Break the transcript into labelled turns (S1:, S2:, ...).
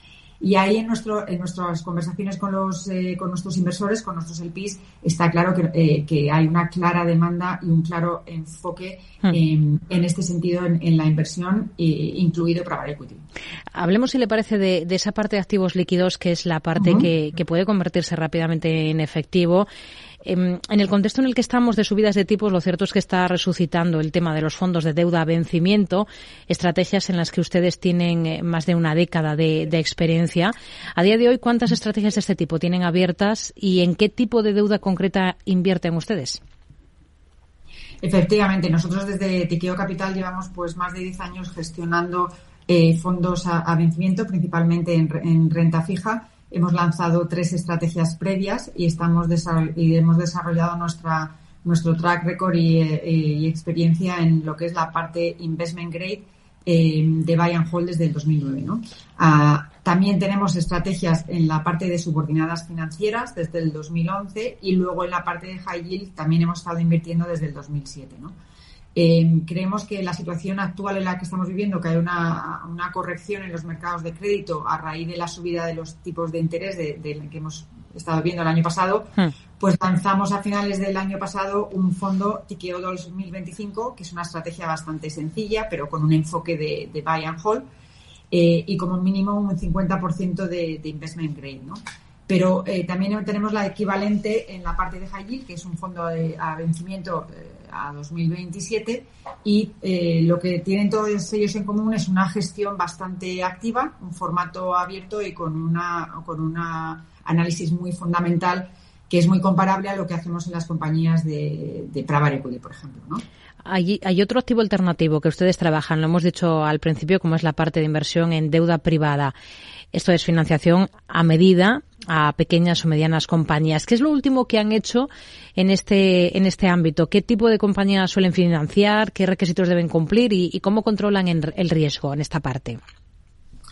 S1: Y ahí en, nuestro, en nuestras conversaciones con, los, eh, con nuestros inversores, con nuestros LPs, está claro que, eh, que, hay una clara demanda y un claro enfoque hmm. en, este sentido en, la inversión, eh, incluido private equity.
S2: Hablemos, si le parece, de, esa parte de activos líquidos, que es la parte que, que puede convertirse rápidamente en efectivo. Em, en el contexto en el que estamos de subidas de tipos, lo cierto es que está resucitando el tema de los fondos de deuda a vencimiento, estrategias en las que ustedes tienen eh, más de una década de, experiencia. A día de hoy, ¿cuántas estrategias de este tipo tienen abiertas y en qué tipo de deuda concreta invierten ustedes?
S1: Efectivamente, nosotros desde Tiqueo Capital llevamos pues más de 10 años gestionando eh, fondos a, vencimiento, principalmente en renta fija Hemos lanzado tres estrategias previas y, hemos desarrollado nuestra, nuestro track record eh, y, experiencia en lo que es la parte investment grade eh, de buy and hold desde el 2009. ¿no? Ah, también tenemos estrategias en la parte de subordinadas financieras desde el 2011 y luego en la parte de high yield también hemos estado invirtiendo desde el 2007. ¿no? Em, creemos que la situación actual en la que estamos viviendo, que hay una, corrección en los mercados de crédito a raíz de la subida de los tipos de interés de, que hemos estado viendo el año pasado, hmm. pues lanzamos a finales del año pasado un fondo Tikeo 2025, que es una estrategia bastante sencilla, pero con un enfoque de, buy and hold eh, y como mínimo un 50% de, de investment grade, ¿no? Pero eh, también tenemos la equivalente en la parte de high yield, que es un fondo de, a vencimiento eh, a 2027 y eh, lo que tienen todos ellos en común es una gestión bastante activa, un formato abierto y con una con un análisis muy fundamental que es muy comparable a lo que hacemos en las compañías de, de equity, por ejemplo, ¿no?
S2: Hay, hay, otro activo alternativo que ustedes trabajan, lo hemos dicho al principio, como es la parte de inversión en deuda privada. Esto es financiación a medida a pequeñas o medianas compañías. ¿Qué es lo último que han hecho en este, en este ámbito? ¿Qué tipo de compañías suelen financiar? ¿Qué requisitos deben cumplir? ¿Y, cómo controlan el riesgo en esta parte?